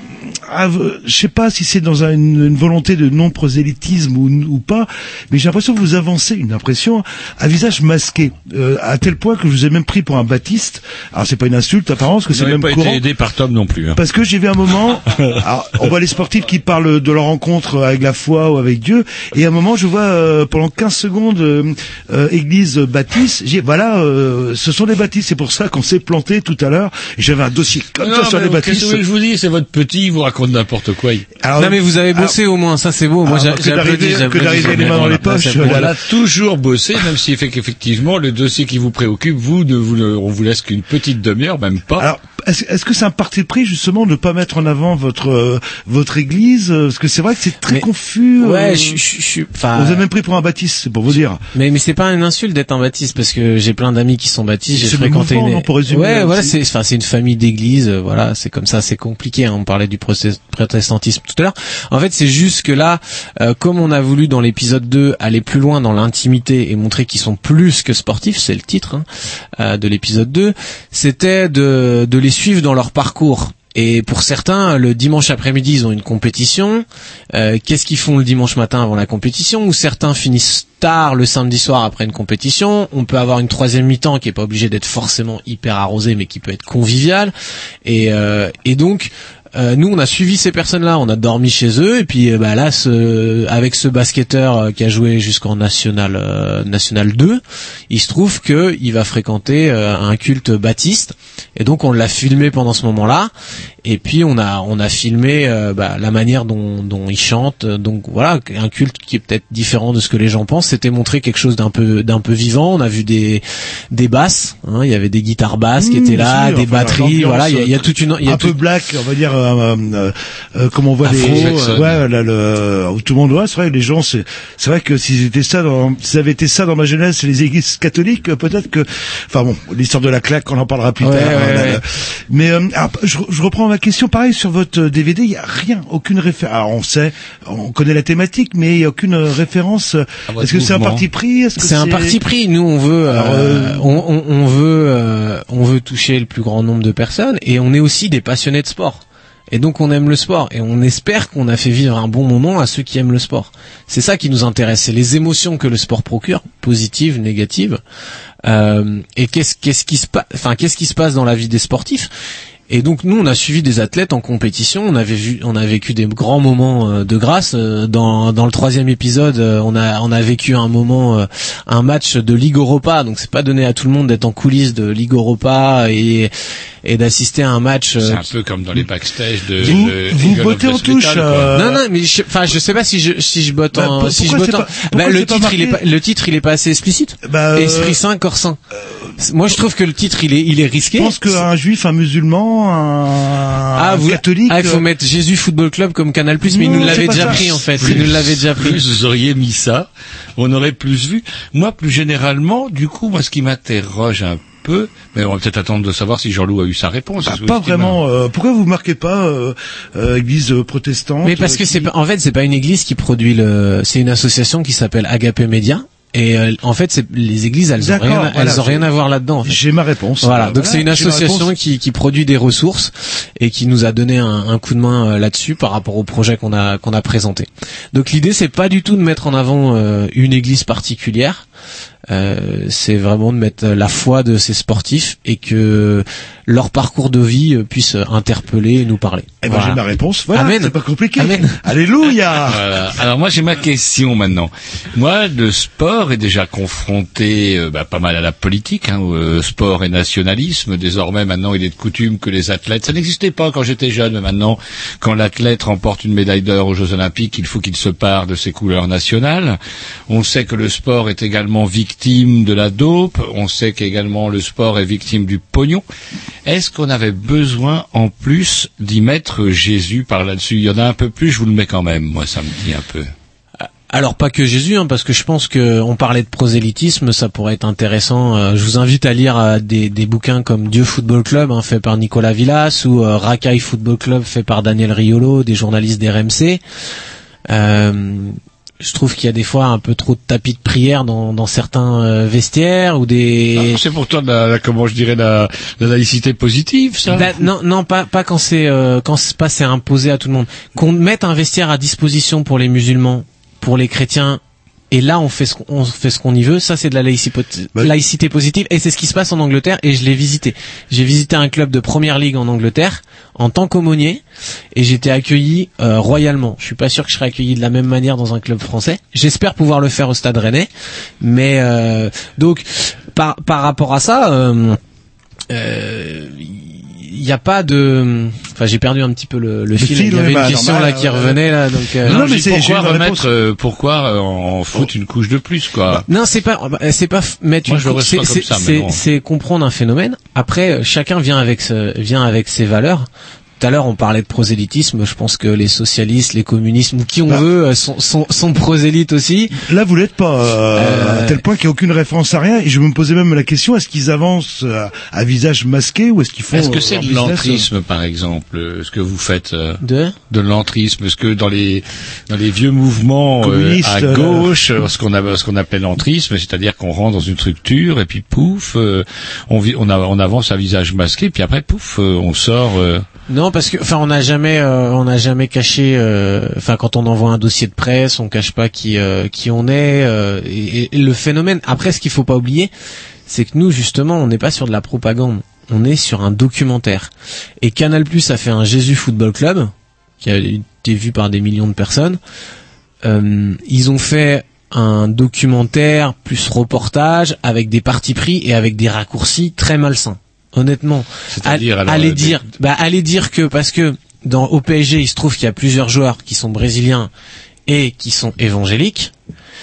je sais pas si c'est dans un- une, une volonté de non prosélytisme ou, ou pas, mais j'ai l'impression que vous avancez une impression à visage masqué, euh, à tel point que je vous ai même pris pour un baptiste. Alors c'est pas une insulte apparemment, parce que c'est même pas courant. été aidé par Tom non plus. hein. Parce que j'ai vu un moment, alors, on voit les sportifs qui parlent de leur rencontre avec la foi ou avec Dieu, et à un moment je vois euh, pendant 15 secondes euh, euh, Église baptiste, j'ai voilà, euh, ce sont des baptistes, c'est pour ça qu'on s'est planté tout à l'heure, et j'avais un dossier comme Non, ça sur les que baptistes. je vous dis, c'est votre petit, vous raconte n'importe quoi. Alors, non mais vous avez bossé au moins, ça c'est beau. Moi j'ai que j'ai applaudi, d'arriver- les mains dans les poches. On a toujours bossé, même si fait qu'effectivement le dossier qui vous préoccupe, vous, ne vous le- on vous laisse qu'une petite demi-heure, même pas. Alors, est-ce est-ce que c'est un parti de prix justement de pas mettre en avant votre euh, votre église euh, Parce que c'est vrai que c'est très Mais- confus. euh, Ouais, je je- suis. Enfin. on vous a même pris pour un baptiste, c'est pour vous dire. Mais mais c'est pas une insulte d'être un baptiste parce que j'ai plein d'amis qui sont baptistes. J'ai fréquenté mouvement, une. non, pour résumer, ouais, là, voilà, c'est enfin c'est une famille d'églises. euh, Voilà, c'est comme ça, c'est compliqué. hein, On parlait du protestantisme tout à l'heure. En fait, c'est juste que là, euh, comme on a voulu dans l'épisode 2 aller plus loin dans l'intimité et montrer qu'ils sont plus que sportifs, c'est le titre hein, euh, de l'épisode 2, c'était de de les suivre dans leur parcours. Et pour certains, le dimanche après-midi, ils ont une compétition. Euh, Qu'est-ce qu'ils font le dimanche matin avant la compétition Ou certains finissent tard le samedi soir après une compétition. On peut avoir une troisième mi-temps qui est pas obligée d'être forcément hyper arrosée, mais qui peut être conviviale. Et, euh, et donc, euh, nous, on a suivi ces personnes-là, on a dormi chez eux, et puis euh, bah, là, ce, avec ce basketteur euh, qui a joué jusqu'en national euh, national 2, il se trouve que il va fréquenter euh, un culte baptiste, et donc on l'a filmé pendant ce moment-là, et puis on a on a filmé euh, bah, la manière dont, dont il chante, donc voilà, un culte qui est peut-être différent de ce que les gens pensent. C'était montrer quelque chose d'un peu d'un peu vivant. On a vu des des basses, hein, il y avait des guitares basses qui Mmh, étaient là, sûr, des enfin, batteries, voilà, il y a, il y a euh, toute une il y a un peu toute- black, on va dire, euh, euh, euh, comme on voit Afro, les, ouais, là, le, où tout le monde voit, c'est vrai, les gens, c'est, c'est vrai que s'ils étaient ça dans, s'ils avaient été ça dans ma jeunesse, les églises catholiques, euh, peut-être que, enfin bon, l'histoire de la claque, on en parlera plus Ouais, tard. ouais, hein, là. Mais euh, alors, je, je reprends ma question, pareil sur votre DVD, il y a rien, aucune référence. Alors on sait, on connaît la thématique, mais il y a aucune référence. votre Est-ce que c'est un parti pris? Est-ce que C'est un parti pris. Nous, on veut, euh, Alors, euh, on, on- on veut, euh, on veut toucher le plus grand nombre de personnes, et on est aussi des passionnés de sport. Et donc, on aime le sport, et on espère qu'on a fait vivre un bon moment à ceux qui aiment le sport. C'est ça qui nous intéresse, c'est les émotions que le sport procure, positives, négatives. Euh, et qu'est-ce qu'est-ce qui se passe, enfin, qu'est-ce qui se passe dans la vie des sportifs? Et donc nous, on a suivi des athlètes en compétition. On avait vu, on a vécu des grands moments euh, de grâce. Euh, Dans, dans le troisième épisode, euh, on a on a vécu un moment, euh, un match de Ligue Europa. Donc c'est pas donné à tout le monde d'être en coulisses de Ligue Europa et et d'assister à un match. euh, C'est un peu comme dans les backstage de. Vous- de vous bottez en touche, Metal, euh, Non, non, mais je, enfin, je sais pas si je si je botte Bah, en, si je pourquoi botte en- pas- bah, le titre il est pas, marqué le titre il est pas assez explicite. Bah, euh, Esprit saint, corps saint. Moi, je trouve que le titre il est il est risqué. Je pense qu'un juif, un musulman, un, Ah, un vous, catholique. ah, il faut euh, mettre Jésus Football Club comme Canal Plus, mais il nous l'avait déjà ça. pris en fait. Plus- Il nous l'avait déjà pris. Plus vous auriez mis ça, on aurait plus vu. Moi, plus généralement, du coup, moi, ce qui m'interroge un peu, mais on va peut-être attendre de savoir si Jean-Loup a eu sa réponse. bah, pas vraiment. euh, pourquoi vous marquez pas euh, euh, Église euh, protestante Mais parce euh, que qui- c'est pas, en fait, c'est pas une église qui produit le, c'est une association qui s'appelle Agape Média. Et euh, en fait, c'est les églises, elles ont D'accord, rien, voilà, elles ont rien à voir là-dedans. en fait. J'ai ma réponse. Voilà, donc c'est une association qui, qui produit des ressources et qui nous a donné un, un coup de main euh, là-dessus par rapport au projet qu'on a qu'on a présenté. Donc l'idée c'est pas du tout de mettre en avant euh, une église particulière, euh, c'est vraiment de mettre la foi de ces sportifs et que leur parcours de vie puisse interpeller et nous parler. Eh ben, Voilà. j'ai ma réponse. Voilà, Amen. c'est pas compliqué. Amen. Alléluia. Voilà. Alors moi j'ai ma question maintenant. Moi le sport est déjà confronté euh, bah, pas mal à la politique, hein, euh, sport et nationalisme. Désormais maintenant il est de coutume que les athlètes, ça n'existait pas quand j'étais jeune, mais maintenant quand l'athlète remporte une médaille d'or aux Jeux Olympiques, il faut qu'il se pare de ses couleurs nationales. On sait que le sport est également victime de la dope. On sait qu'également le sport est victime du pognon. Est-ce qu'on avait besoin en plus d'y mettre Jésus par là-dessus? Il y en a un peu plus, je vous le mets quand même. Moi, ça me dit un peu. Alors pas que Jésus, hein, parce que je pense que on parlait de prosélytisme, ça pourrait être intéressant. Euh, je vous invite à lire euh, des, des bouquins comme Dieu Football Club, hein, fait par Nicolas Villas, ou euh, Racaille Football Club, fait par Daniel Riolo, des journalistes d'RMC. Euh, je trouve qu'il y a des fois un peu trop de tapis de prière dans, dans certains euh, vestiaires ou des. Ah, c'est pourtant de la, la- comment je dirais la, la laïcité positive, ça. Bah, non, non, pas pas quand c'est euh, quand c'est pas c'est imposé à tout le monde. Qu'on mette un vestiaire à disposition pour les musulmans, pour les chrétiens. Et là, on fait ce qu'on on fait ce qu'on y veut. Ça, c'est de la laïcité, laïcité positive. Et c'est ce qui se passe en Angleterre. Et je l'ai visité. J'ai visité un club de première ligue en Angleterre en tant qu'aumônier. Et j'étais accueilli euh, royalement. Je suis pas sûr que je serai accueilli de la même manière dans un club français. J'espère pouvoir le faire au Stade Rennais. Mais euh, donc, par par rapport à ça. euh, euh, il n'y a pas de enfin j'ai perdu un petit peu le, le fil, fil, il y avait bah, une question normal, là qui revenait là donc euh, non, mais mais pourquoi une remettre, euh, pourquoi euh, en foutre une couche de plus, quoi? Non, c'est pas, bah, c'est pas mettre Moi, une je le cou- reçois c'est- comme ça, c'est- mais bon. c'est comprendre un phénomène. Après, euh, chacun vient avec ce, vient avec ses valeurs. Tout à l'heure, on parlait de prosélytisme. Je pense que les socialistes, les communistes, ou qui on Bah. veut, euh, sont, sont, sont prosélytes aussi. Là, vous l'êtes pas, euh, Euh, à tel point qu'il n'y a aucune référence à rien. Et je me posais même la question est-ce qu'ils avancent à visage masqué ou est-ce qu'ils font Est-ce que euh, c'est de l'entrisme, par exemple, ce que vous faites De de l'entrisme Est-ce que dans les dans les vieux mouvements euh, à gauche, euh, ce qu'on a ce qu'on appelait l'entrisme, c'est-à-dire qu'on rentre dans une structure et puis pouf, euh, on, vi- on, a- on avance à visage masqué, puis après pouf, euh, on sort. euh, Parce que, enfin, on n'a jamais, euh, on n'a jamais caché. euh, Enfin, quand on envoie un dossier de presse, on cache pas qui euh, qui on est. et, le phénomène. Après, ce qu'il faut pas oublier, c'est que nous, justement, on n'est pas sur de la propagande. On est sur un documentaire. Et Canal Plus a fait un Jésus Football Club qui a été vu par des millions de personnes. Ils ont fait un documentaire plus reportage avec des partis pris et avec des raccourcis très malsains. Honnêtement, C'est-à-dire, allez euh, dire, bah allez dire que parce que dans au PSG, il se trouve qu'il y a plusieurs joueurs qui sont brésiliens et qui sont évangéliques,